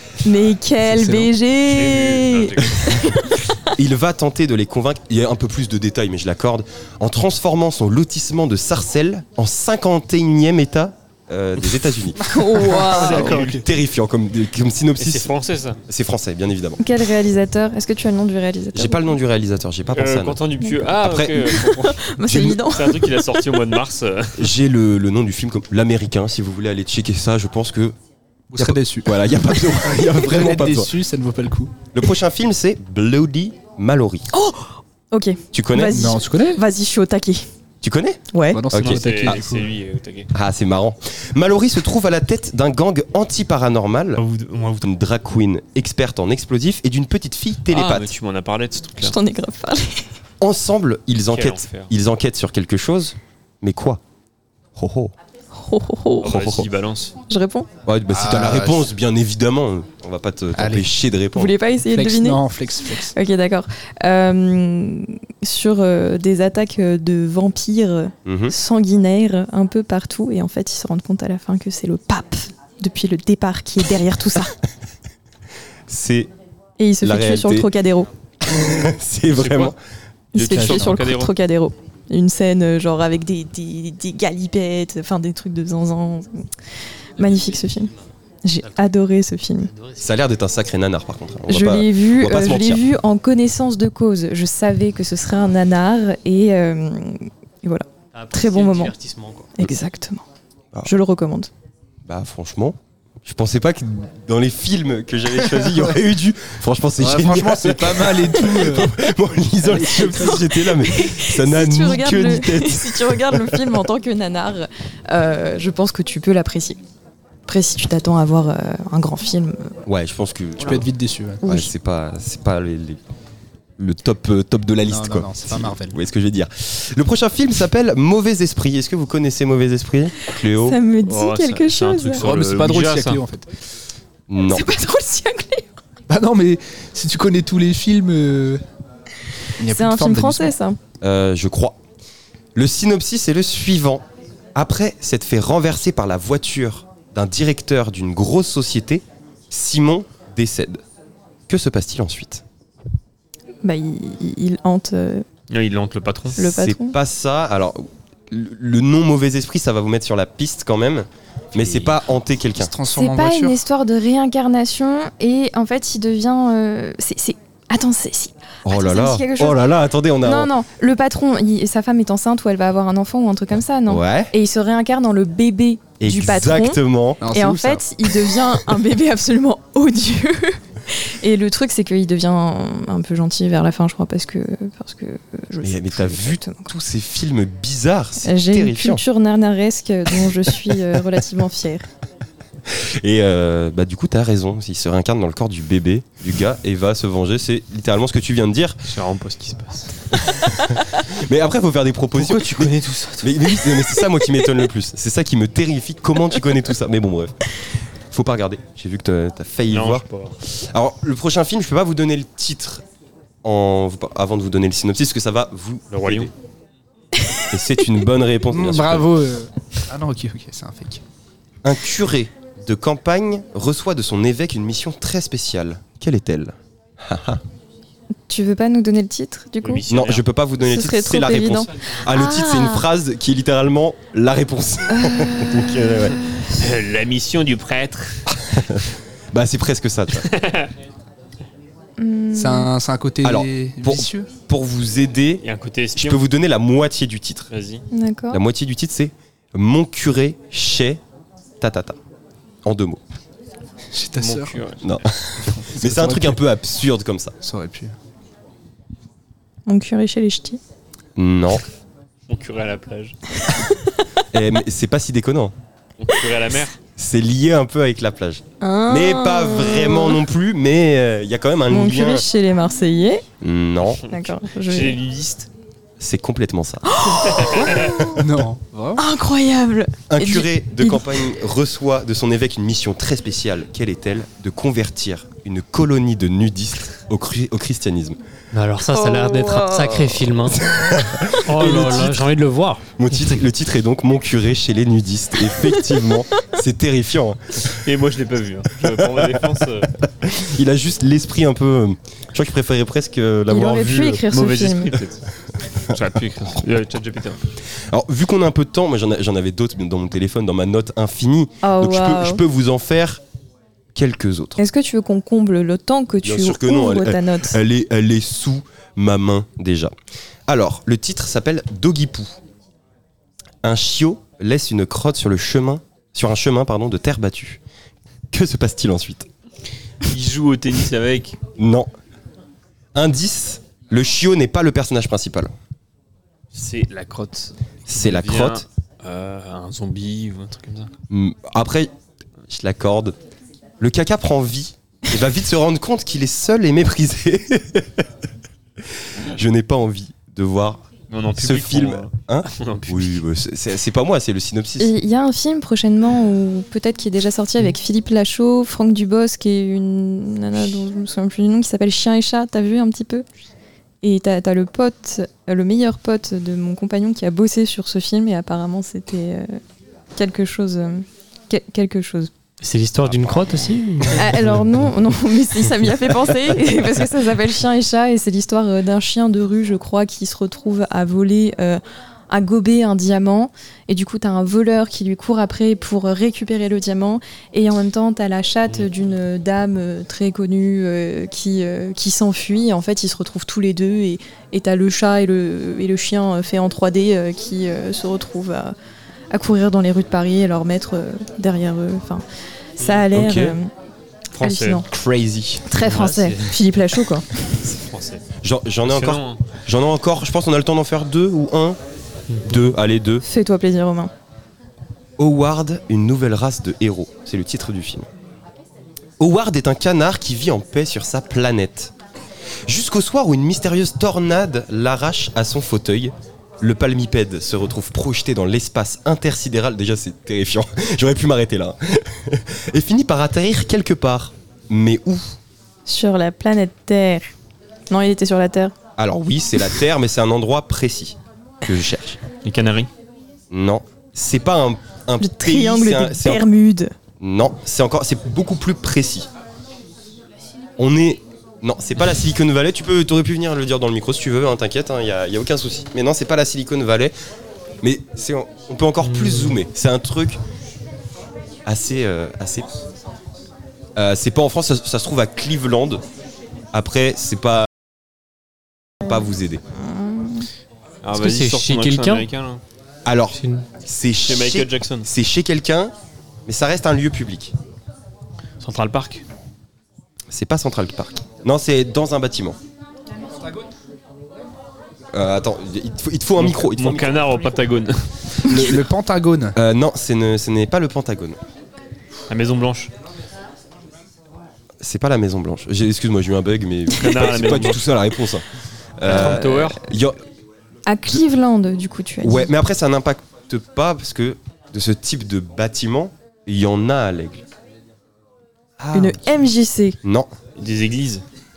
Mais C'est quel J'ai vu- BG Non, je- Il va tenter de les convaincre, il y a un peu plus de détails mais je l'accorde, en transformant son lotissement de Sarcelles en 51e état euh, des États-Unis. Waouh. D'accord, C'est Terrifiant comme, comme Et C'est synopsis. français ça. C'est français, bien évidemment. Quel réalisateur Est-ce que tu as le nom du réalisateur J'ai pas le nom du réalisateur, j'ai pas pensé Euh, à ça. Quentin Dupieux. Ah, Après- ok, je comprends. Bah, C'est j'ai- évident. C'est un truc qu'il a sorti au mois de mars. euh. J'ai le, le nom du film comme l'américain, si vous voulez aller checker ça, je pense que. Vous serez déçus. Voilà, il y a pas besoin, y a Vous vraiment êtes pas besoin. déçus, ça ne vaut pas le coup. Le prochain film c'est Bloody Mallory. Ok, tu connais Vas-y. Non, tu connais vas-y, je suis au taquet. Tu connais Ouais. Bah non, c'est Ok. dans le C'est taquet, du coup. c'est lui, euh, au taquet. Ah, c'est marrant. Mallory se trouve à la tête d'un gang anti-paranormal. Une drag queen experte en explosifs et d'une petite fille Ah, télépathe. mais tu m'en as parlé de ce truc-là. Je t'en ai grave parlé. Ensemble, ils enquêtent. enfer. Ils enquêtent sur quelque chose, mais quoi Oh oh. Oh, oh, oh. Oh, Ah Vas-y, balance. Je réponds. Ouais, bah, si t'as la Ah, réponse, bien évidemment, on va pas te- Allez. t'empêcher de Vous répondre. voulez pas essayer de Flex, deviner non, flex, flex. Ok, d'accord. Euh, sur euh, des attaques euh, de vampires Mhm. sanguinaires un peu partout, et en fait, ils se rendent compte à la fin que c'est le pape depuis le départ qui est derrière tout ça. C'est Et il se La fait tuer sur le réalité. Trocadéro. c'est vraiment. Il Il se est fait tué tuer sur sur le le Trocadéro. Une scène euh, genre avec des, des, des galipettes, enfin des trucs de zinzin. Magnifique ce film. J'ai adoré ce film. Ça a l'air d'être un sacré nanar par contre. On va Je pas- l'ai vu, on va pas euh, se je l'ai mentir. vu en connaissance de cause. Je savais que ce serait un nanar et euh, Ah, Très c'est bon le moment. divertissement, quoi. exactement. Ah. Je le recommande. Bah franchement, Je pensais pas que dans les films que j'avais choisis, il y aurait eu du. Franchement, c'est Ouais, génial. franchement, c'est pas mal et tout. euh. Bon, en lisant le synopsis, j'étais là, mais ça n'a si, ni tu queue regardes ni le, tête. si tu regardes le film en tant que nanar, euh, je pense que tu peux l'apprécier. Après, si tu t'attends à voir euh, un grand film, euh, Ouais, je pense que Tu peux être vite déçu. ouais. Ouais, oui. c'est pas, c'est pas les- les- le top, euh, top de la Non, liste, non, quoi. non, c'est pas Marvel. Vous voyez ce que je veux dire Le prochain film s'appelle Mauvais Esprit. Est-ce que vous connaissez Mauvais Esprit, Cléo Ça me dit Oh, quelque c'est- c'est un chose. truc sur- Oh, mais c'est le pas drôle Ouija, s'il y a ça. Cléo en fait. Non. C'est pas trop le siècle. Bah non, mais si tu connais tous les films. euh, il n'y a C'est plus de un forme film d'amusement. français, ça. Euh, je crois. Le synopsis est le suivant. Après s'être fait renverser par la voiture d'un directeur d'une grosse société, Simon décède. Que se passe-t-il ensuite Bah, il, il- il hante. euh, Non, il hante le patron. Le C'est patron pas ça. Alors, le le nom mauvais esprit, ça va vous mettre sur la piste quand même. Mais c'est pas hanter Il quelqu'un. se transforme C'est en pas voiture. une histoire de réincarnation et en fait, il devient. euh, c'est- c'est. Attends, c'est. si. Oh Attends, là ça me là. dit quelque chose. Oh là là. Attendez, on a. Non, non, le patron, il- sa femme est enceinte ou elle va avoir un enfant ou un truc comme ça, non Ouais. Et il se réincarne dans le bébé du patron. Exactement. Alors, Et c'est en ouf, ça. fait, il devient un bébé absolument odieux. Et le truc, c'est qu'il devient un peu gentil vers la fin, je crois, parce que. Parce que euh, je Mais- sais mais plus t'as vu exactement. Tous ces films bizarres, c'est J'ai une terrifiant. culture narnaresque dont je suis euh, relativement fière. Et euh, bah du coup, t'as raison. Il se réincarne dans le corps du bébé, du gars, et va se venger. C'est littéralement ce que tu viens de dire. Je sais vraiment pas ce qui se passe. Mais après, faut faire des propositions. tu connais tout ça Mais, mais oui, mais c'est ça moi qui m'étonne le plus. C'est ça qui me terrifie. Comment tu connais tout ça Mais bon, bref. Faut pas regarder. J'ai vu que t'as- t'as failli non, voir. je sais pas. Alors, le prochain film, je peux pas vous donner le titre en... vous- avant de vous donner le synopsis, parce que ça va vous. Le Roi aider. Lion. Et c'est une bonne réponse. bien Mm, Mmh, sûr. Bravo. euh. Ah non, ok, ok, c'est un fake. Un curé de campagne reçoit de son évêque une mission très spéciale. Quelle est-elle Tu veux pas nous donner le titre, du coup Le missionnaire. Non, je peux pas vous donner Ce le titre, serait c'est trop la réponse. évident. Ah, le Ah. titre, c'est une phrase qui est littéralement la réponse. Donc, euh, ouais. La mission du prêtre. Bah, c'est presque ça. tu vois. Hmm. Mm. C'est un, c'est un côté Alors, pour- vicieux. Pour vous aider, Il y a un côté je espion. peux vous donner la moitié du titre. Vas-y. D'accord. La moitié du titre, c'est Mon curé chez Tatata. En deux mots. Chez ta Mon sœur. cul, ouais. Non. Mais c'est un truc un peu absurde comme ça. Ça aurait pu. Mon curé chez les ch'tis. Non. Mon curé à la plage. Eh, mais c'est pas si déconnant. Mon curé à la mer. C'est lié un peu avec la plage. Ah. Mais pas vraiment non plus, mais euh, il y a quand même un Ah. Mon lien. curé chez les Marseillais. Non, D'accord. je vais- J'ai une liste. c'est complètement ça. non. Vraiment Incroyable. Un Et du- curé de il- campagne reçoit de son évêque une mission très spéciale. Quelle est-elle De convertir une colonie de nudistes au, cru- au christianisme. Mais alors ça, ça a l'air d'être un Oh, sacré wow. film. hein. oh Et le là là, titre j'ai envie de le voir. Mon titre- le titre est donc Mon curé chez les nudistes. Effectivement, c'est terrifiant. Et moi, je l'ai pas vu. hein. Je- Pour ma défense, euh, Il a juste l'esprit un peu. euh, Je crois qu'il préférait presque euh, Il l'avoir aurait vu. pu euh, écrire ce mauvais film. esprit, peut-être. J'aurais pu écrire ce film. Chat GPT. euh. Alors, vu qu'on a un peu de temps, moi j'en a- j'en avais d'autres dans mon téléphone, dans ma note infinie. Oh, donc je, peux, wow. je peux vous en faire quelques autres. Est-ce que tu veux qu'on comble le temps que tu Bien sûr ouvres que non, elle- ta note Elle est, elle est sous ma main déjà. Alors, le titre s'appelle Dogipou. Un chiot laisse une crotte sur le chemin, sur un chemin pardon, de terre battue. Que se passe-t-il ensuite Il joue au tennis avec. Non. Indice le chiot n'est pas le personnage principal. C'est la crotte. C'est la Devient, crotte. euh, un zombie ou un truc comme ça. Hmm, Après, je l'accorde. Le caca prend vie et va vite se rendre compte qu'il est seul et méprisé. je n'ai pas envie de voir Non, en ce public, film. Hein on- on en public. Oui, bah, c'est- c'est c'est pas moi, c'est le synopsis. Et Il y a un film prochainement ou peut-être qui est déjà sorti avec Philippe Lachaud, Franck Dubosc et une nana dont je me souviens plus du nom qui s'appelle Chien et Chat. T'as vu un petit peu Et t'as as le pote, euh, le meilleur pote de mon compagnon qui a bossé sur ce film et apparemment c'était euh, quelque chose. euh, que- quelque chose. C'est l'histoire d'une crotte aussi Ah, alors non, non, mais si, ça m'y a fait penser parce que ça s'appelle Chien et Chat et c'est l'histoire euh, d'un chien de rue, je crois, qui se retrouve à voler, euh, à gober un diamant et du coup t'as un voleur qui lui court après pour euh, récupérer le diamant et en même temps t'as la chatte d'une dame euh, très connue euh, qui euh, qui s'enfuit. En fait, ils se retrouvent tous les deux et et t'as le chat et le et le chien euh, fait en 3D euh, qui euh, se retrouvent à à courir dans les rues de Paris et leur mettre euh, derrière eux. Enfin, Ça a l'air Ok. euh, Français. hallucinant. Crazy. Très Ouais, français. c'est- Philippe Lachaud, quoi. C'est français. J'en j'en ai encore. Excellent, hein. J'en ai encore. Je pense qu'on a le temps d'en faire deux ou un. Deux, allez deux. Fais-toi plaisir, Romain. Howard, une nouvelle race de héros. C'est le titre du film. Howard est un canard qui vit en paix sur sa planète. Jusqu'au soir où une mystérieuse tornade l'arrache à son fauteuil. Le palmipède se retrouve projeté dans l'espace intersidéral. Déjà, c'est terrifiant. J'aurais pu m'arrêter là. Et finit par atterrir quelque part. Mais où Sur la planète Terre. Non, il était sur la Terre. Alors oui, c'est la Terre, mais c'est un endroit précis que je cherche. Les Canaries. Non, c'est pas un, un Le pays, triangle c'est un- des c'est un- Bermudes. Non, c'est encore, c'est beaucoup plus précis. On est, non, c'est pas la Silicon Valley. Tu peux, t'aurais pu venir le dire dans le micro si tu veux. hein, T'inquiète, il a, y a aucun souci. Mais non, c'est pas la Silicon Valley. Mais c'est, en- on peut encore plus Hmm. zoomer. C'est un truc assez, euh, assez. Euh, c'est pas en France, ça, ça se trouve à Cleveland. Après, c'est pas, pas vous aider. Ah, Est-ce que vas-y, c'est sors chez ton accent quelqu'un américain, là. Alors, C'est une- c'est Chez chez- Michael Jackson. c'est chez quelqu'un, mais ça reste un lieu public. Central Park. C'est pas Central Park. Non, c'est dans un bâtiment. Euh, attends, il te faut, il te faut un Mon- micro. il te faut un Mon micro. canard au Patagone. Le, le Pentagone. Euh, non, ce ne- ce n'est pas le Pentagone. La Maison Blanche. C'est pas la Maison Blanche. J'ai- Excuse-moi, j'ai eu un bug, mais c'est Canard à la pas Maison du tout ça la réponse. hein. Trump Euh, Tower. y a- À Cleveland, du coup, tu as dit. ouais, mais après ça n'impacte pas parce que de ce type de bâtiment, il y en a à l'aigle. Ah. Une MJC, Non, Des églises.